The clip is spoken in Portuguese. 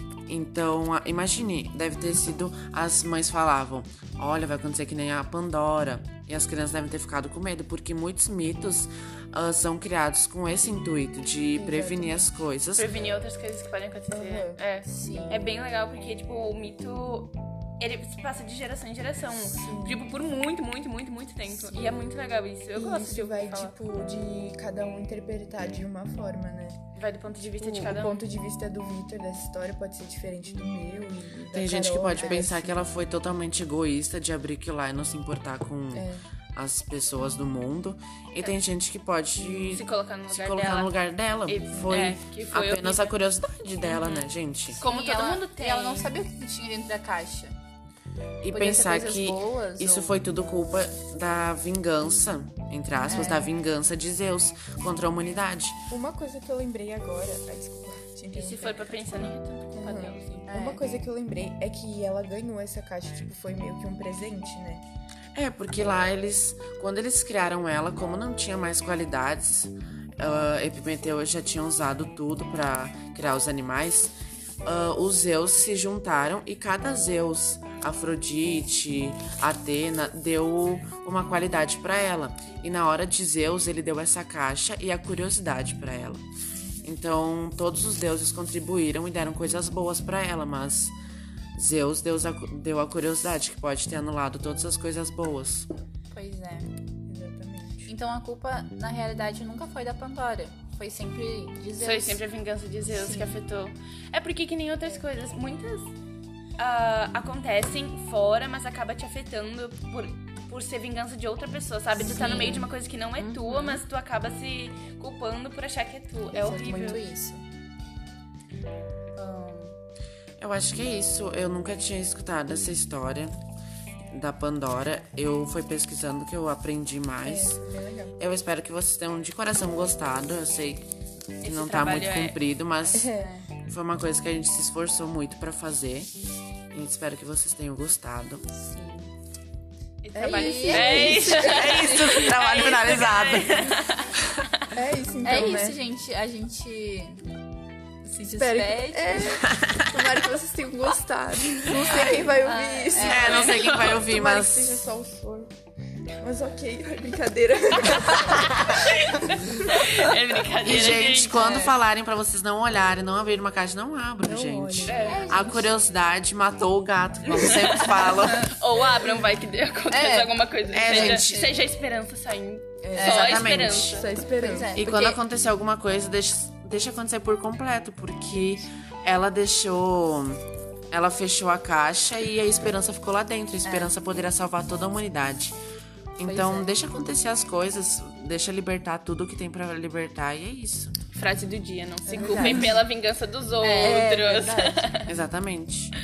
Então, imagine, deve ter sido as mães falavam: "Olha, vai acontecer que nem a Pandora". E as crianças devem ter ficado com medo, porque muitos mitos uh, são criados com esse intuito de prevenir as coisas. Prevenir outras coisas que podem acontecer. Uhum. É, sim. É bem legal, porque, tipo, o mito ele se passa de geração em geração. Sim. Tipo, por muito, muito, muito, muito tempo. Sim. E é muito legal isso. Eu e gosto isso de vai, falar. tipo, de cada um interpretar de uma forma, né? Vai do ponto de vista tipo, de cada um. O ponto de vista do Victor dessa história pode ser diferente do meu. E Tem gente Carol, que pode né? pensar que ela foi totalmente egoísta de abrir aquilo lá e não se importar com. É. As pessoas do mundo. E tem gente que pode se colocar no lugar, se colocar dela. No lugar dela. E, foi, é, foi apenas a curiosidade dela, uhum. né, gente? Como e todo ela, mundo tem. E ela não sabia o que tinha dentro da caixa. E Podia pensar que boas, isso ou- foi tudo culpa da vingança, entre aspas, É. da vingança de Zeus contra a humanidade. Uma coisa que eu lembrei agora. Ai, desculpa. E se for pra pensar, nem é tanto culpa Uhum. dela, assim. Uma coisa que eu lembrei é que ela ganhou essa caixa, tipo, foi meio que um presente, né? É, porque lá eles, quando eles criaram ela, como não tinha mais qualidades, ah, Epimeteu já tinha usado tudo pra criar os animais. ah, os Zeus se juntaram e cada Zeus, Afrodite, Atena, deu uma qualidade pra ela. E na hora de Zeus, ele deu essa caixa e a curiosidade pra ela. Então, todos os deuses contribuíram e deram coisas boas pra ela, mas Zeus deu a, deu a curiosidade, que pode ter anulado todas as coisas boas. Pois é. Exatamente. Então a culpa, na realidade, nunca foi da Pandora. Foi sempre de Zeus. Foi sempre a vingança de Zeus que afetou. É porque que nem outras coisas, muitas ah, acontecem fora, mas acaba te afetando por, por ser vingança de outra pessoa, sabe? Tu tá no Sim. meio de uma coisa que não é tua, mas tu acaba se culpando por achar que é tu. É horrível. muito isso. Eu acho que é isso. Eu nunca tinha escutado essa história da Pandora. Eu fui pesquisando que eu aprendi mais. É. Eu espero que vocês tenham de coração gostado. Eu sei que Esse não tá muito é- comprido, mas É. foi uma coisa que a gente se esforçou muito pra fazer. E espero que vocês tenham gostado. E trabalho- isso. É isso. É isso, trabalho finalizado. É isso, então, é né? isso, gente. A gente se Espero despede. que... É. Tomara que vocês tenham gostado. Não sei quem vai ouvir isso. É, não sei quem vai ouvir, Tomara mas. que seja só o soro. Mas ok, é brincadeira. É brincadeira, E, gente, É. quando falarem pra vocês não olharem, não abrirem uma caixa, não abram, Não gente. É. A curiosidade matou o gato, como eu sempre falo. Ou abram, vai que acontece É. alguma coisa. É, seja, gente. seja a esperança saindo. Só a Exatamente. esperança. Só. Pois é. E Porque- quando acontecer alguma coisa, deixa, deixa acontecer por completo, porque ela deixou. Ela fechou a caixa e a esperança ficou lá dentro. A esperança poderia salvar toda a humanidade. Então, é. deixa acontecer as coisas, deixa libertar tudo que tem pra libertar e é isso. Frase do dia, não se É culpem pela vingança dos outros. É. Exatamente.